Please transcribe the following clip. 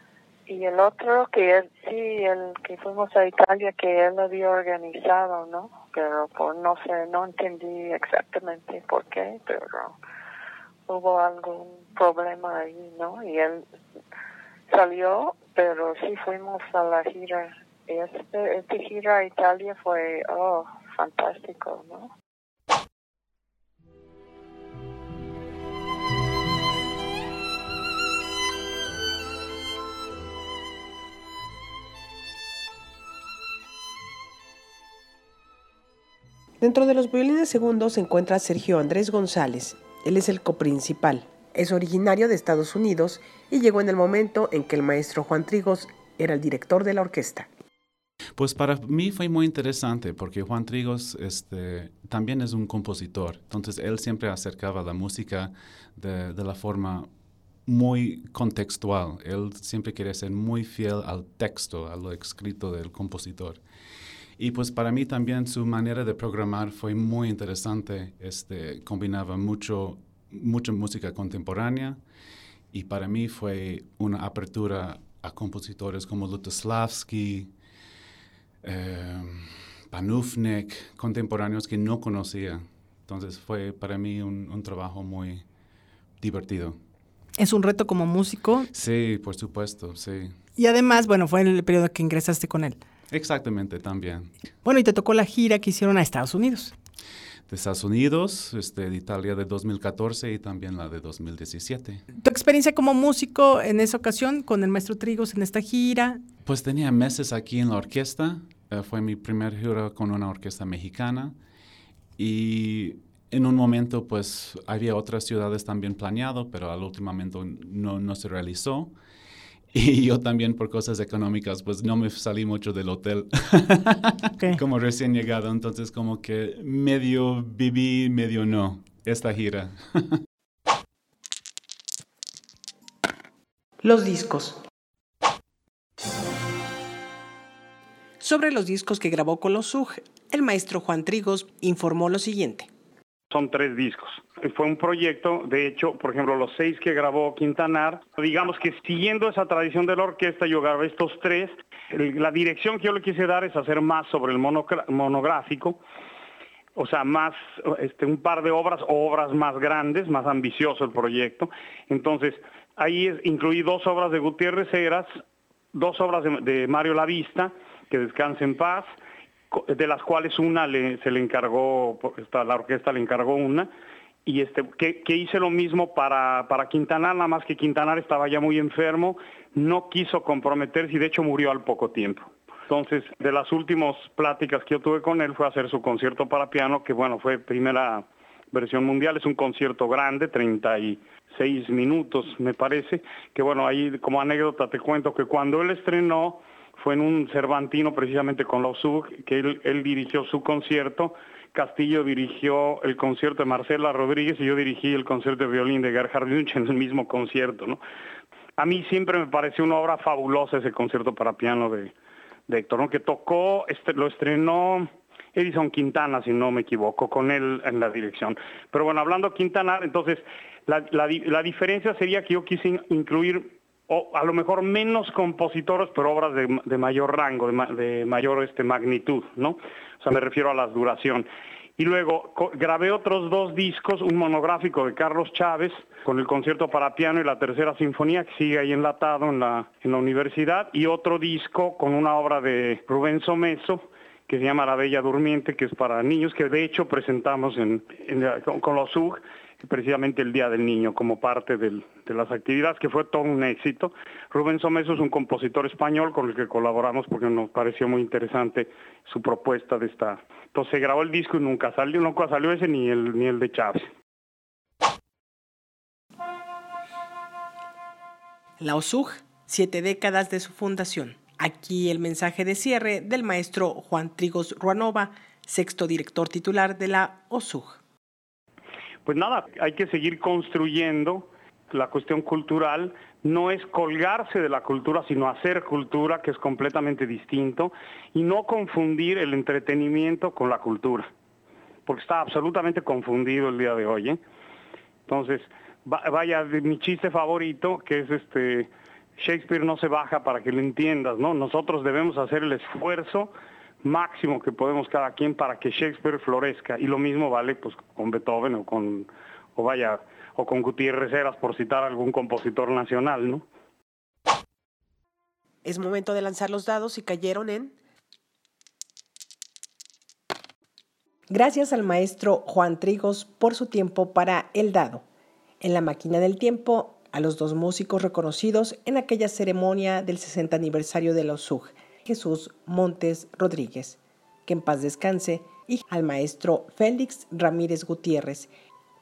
y el otro que él, sí, el que fuimos a Italia que él había organizado, ¿no? Pero por no sé, no entendí exactamente por qué, pero hubo algún problema ahí, ¿no? Y él salió pero sí fuimos a la gira. Este, este gira a Italia fue, oh, fantástico, ¿no? Dentro de los violines segundos se encuentra Sergio Andrés González. Él es el coprincipal. Es originario de Estados Unidos y llegó en el momento en que el maestro Juan Trigos era el director de la orquesta. Pues para mí fue muy interesante porque Juan Trigos este, también es un compositor, entonces él siempre acercaba la música de, de la forma muy contextual, él siempre quería ser muy fiel al texto, a lo escrito del compositor. Y pues para mí también su manera de programar fue muy interesante, este, combinaba mucho mucha música contemporánea y para mí fue una apertura a compositores como Lutoslavski, eh, Panufnik, contemporáneos que no conocía. Entonces fue para mí un, trabajo muy divertido. ¿Es un reto como músico? Sí, por supuesto, sí. Y además, bueno, fue el periodo que ingresaste con él. Exactamente, también. Bueno, y te tocó la gira que hicieron a Estados Unidos de Estados Unidos, este, de Italia de 2014 y también la de 2017. ¿Tu experiencia como músico en esa ocasión con el maestro Trigos en esta gira? Pues tenía meses aquí en la orquesta. Eh, fue mi primer gira con una orquesta mexicana y en un momento pues había otras ciudades también planeado, pero al último momento no, no se realizó. Y yo también por cosas económicas, pues no me salí mucho del hotel como recién llegado. Entonces como que medio viví, medio no esta gira. Los discos. Sobre los discos que grabó con los SUG, el maestro Juan Trigos informó lo siguiente. Son tres discos fue un proyecto, de hecho, por ejemplo, los seis que grabó Quintanar, digamos que siguiendo esa tradición de la orquesta, yo grabé estos tres. La dirección que yo le quise dar es hacer más sobre el monográfico, o sea, más, este, un par de obras o obras más grandes, más ambicioso el proyecto. Entonces, ahí incluí dos obras de Gutiérrez Heras, dos obras de, de Mario Lavista, que descanse en paz, de las cuales una se le encargó, la orquesta le encargó una, y este que, hice lo mismo para, para Quintanar, nada más que Quintanar estaba ya muy enfermo, no quiso comprometerse y de hecho murió al poco tiempo. Entonces, de las últimas pláticas que yo tuve con él fue hacer su concierto para piano, que bueno, fue primera versión mundial. Es un concierto grande, 36 minutos me parece, que bueno, ahí como anécdota te cuento que cuando él estrenó fue en un Cervantino precisamente con los SUG, que él, dirigió su concierto, Castillo dirigió el concierto de Marcela Rodríguez y yo dirigí el concierto de violín de Gerhard Munch en el mismo concierto. A mí siempre me pareció una obra fabulosa ese concierto para piano de, de Héctor, ¿no? que tocó, este, lo estrenó Edison Quintana, si no me equivoco, con él en la dirección. Pero bueno, hablando Quintana, entonces la, la, la diferencia sería que yo quise incluir o a lo mejor menos compositores, pero obras de, mayor rango, de, mayor este, magnitud, ¿no? O sea, me refiero a la duración. Y luego grabé otros dos discos, un monográfico de Carlos Chávez con el concierto para piano y la tercera sinfonía que sigue ahí enlatado en la, en la universidad y otro disco con una obra de Rubén Someso que se llama La Bella Durmiente, que es para niños, que de hecho presentamos en, en con, con, los UG precisamente el Día del Niño como parte de las actividades, que fue todo un éxito. Rubén Someso es un compositor español con el que colaboramos porque nos pareció muy interesante su propuesta de esta. Entonces se grabó el disco y nunca salió, nunca salió ese ni el, ni el de Chávez. La OSUG, siete décadas de su fundación. Aquí el mensaje de cierre del maestro Juan Trigos Ruanova, sexto director titular de la OSUG. Pues nada, hay que seguir construyendo la cuestión cultural, no es colgarse de la cultura, sino hacer cultura, que es completamente distinto, y no confundir el entretenimiento con la cultura, porque está absolutamente confundido el día de hoy. ¿eh? Entonces, vaya, mi chiste favorito, que es este, Shakespeare no se baja para que lo entiendas, ¿no? Nosotros debemos hacer el esfuerzo máximo que podemos cada quien para que Shakespeare florezca y lo mismo vale pues con Beethoven o con o vaya o con Gutiérrez Heras por citar algún compositor nacional, ¿no? Es momento de lanzar los dados y cayeron en Gracias al maestro Juan Trigos por su tiempo para el dado. En la máquina del tiempo a los dos músicos reconocidos en aquella ceremonia del 60 aniversario de la OSUG, Jesús Montes Rodríguez, que en paz descanse, y al maestro Félix Ramírez Gutiérrez,